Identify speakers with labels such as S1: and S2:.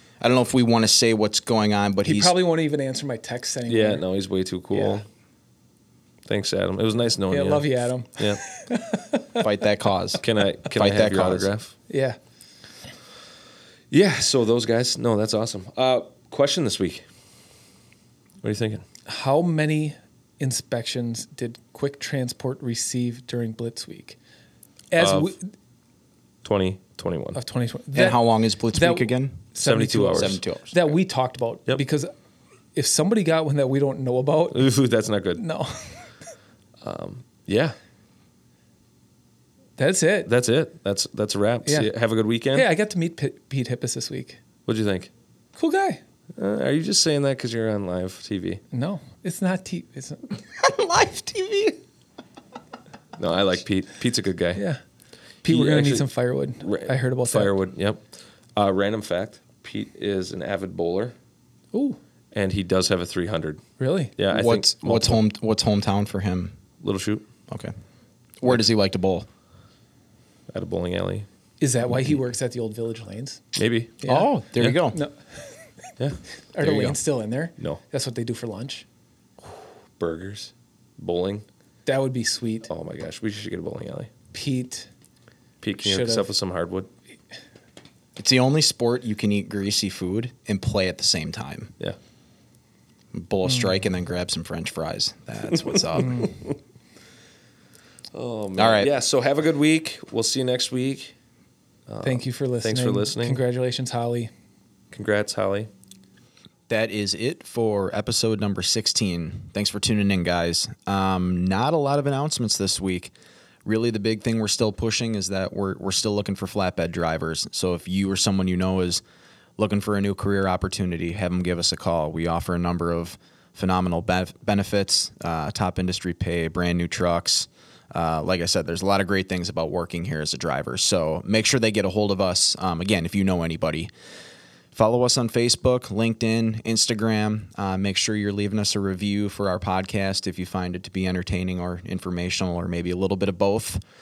S1: I don't know if we want to say what's going on, but
S2: He
S1: he's
S2: probably won't even answer my texts anymore.
S3: Yeah. No, he's way too cool.
S2: Yeah.
S3: Thanks, Adam. It was nice
S1: Oh,
S3: knowing
S2: Yeah,
S3: you.
S2: love you, Adam.
S3: Yeah.
S1: fight that cause.
S3: Can I can I
S1: Fight
S3: have
S1: that
S3: your
S1: cause.
S3: autograph?
S2: Yeah.
S3: Yeah. So those guys. No, that's awesome. Uh, question this week. What are you thinking?
S2: How many inspections did Quick Transport receive during Blitz Week? As
S3: Of-
S2: we,
S3: Twenty twenty one.
S2: of 2020.
S1: and how long is Blitz
S2: that-
S1: Week again?
S3: 72 hours.
S1: 72 hours.
S2: That we talked about
S3: Yep.
S2: because if somebody got one that we don't know about,
S3: Ooh, that's not good.
S2: no,
S3: Yeah,
S2: that's it.
S3: that's it. That's that's a wrap.
S2: Yeah.
S3: See ya. have a good weekend.
S2: hey, I got to meet P- Pete Hippis this week.
S3: What'd you think?
S2: Cool guy.
S3: Uh, are you just saying that because you're on live TV?
S2: No, it's not T. It's not,
S1: Live TV.
S3: No, I like Pete. Pete's a good guy.
S2: yeah. Pete,
S3: He
S2: we're gonna
S3: actually-
S2: need some firewood.
S3: Ra-
S2: I heard about
S3: firewood. Yep. Uh, random fact: Pete is an avid bowler,
S2: that. Oh,
S3: and he does have a 300.
S2: really?
S3: Yeah, I
S1: what's
S3: think
S1: what's home what's hometown for him?
S3: little shoot
S1: Okay. Where does he like to bowl?
S3: at a bowling alley.
S2: Is that why he works at the old Village Lanes?
S3: Maybe.
S2: Yeah.
S1: Oh, there you go.
S2: No,
S3: Yeah.
S2: are
S1: There
S2: the
S1: you go.
S2: lanes still in there?
S3: No.
S2: That's what they do for lunch.
S3: Burgers, bowling.
S2: That would be sweet.
S3: Oh my gosh, we should get a bowling alley.
S2: Pete,
S3: Pete, can you hook
S2: Should've.
S3: us up with some hardwood?
S1: It's the only sport you can eat greasy food and play at the same time.
S3: Yeah.
S1: Bowl a strike and then grab some French fries. That's what's up.
S3: Oh man.
S1: All right.
S3: Yeah. So have a good week. We'll see you next week.
S2: thank you for listening.
S3: Uh, thanks for listening.
S2: Congratulations, Holly.
S3: Congrats, Holly.
S1: That is it for episode number 16. Thanks for tuning in, guys. Um, not a lot of announcements this week. Really, the big thing we're still pushing is that we're, we're still looking for flatbed drivers. So if you or someone you know is looking for a new career opportunity, have them give us a call. We offer a number of phenomenal benef- benefits, uh, top industry pay, brand new trucks. Uh, like I said, there's a lot of great things about working here as a driver. So make sure they get a hold of us. Um, again, if you know anybody, Follow us on Facebook, LinkedIn, Instagram. Uh, make sure you're leaving us a review for our podcast if you find it to be entertaining or informational, or maybe a little bit of both.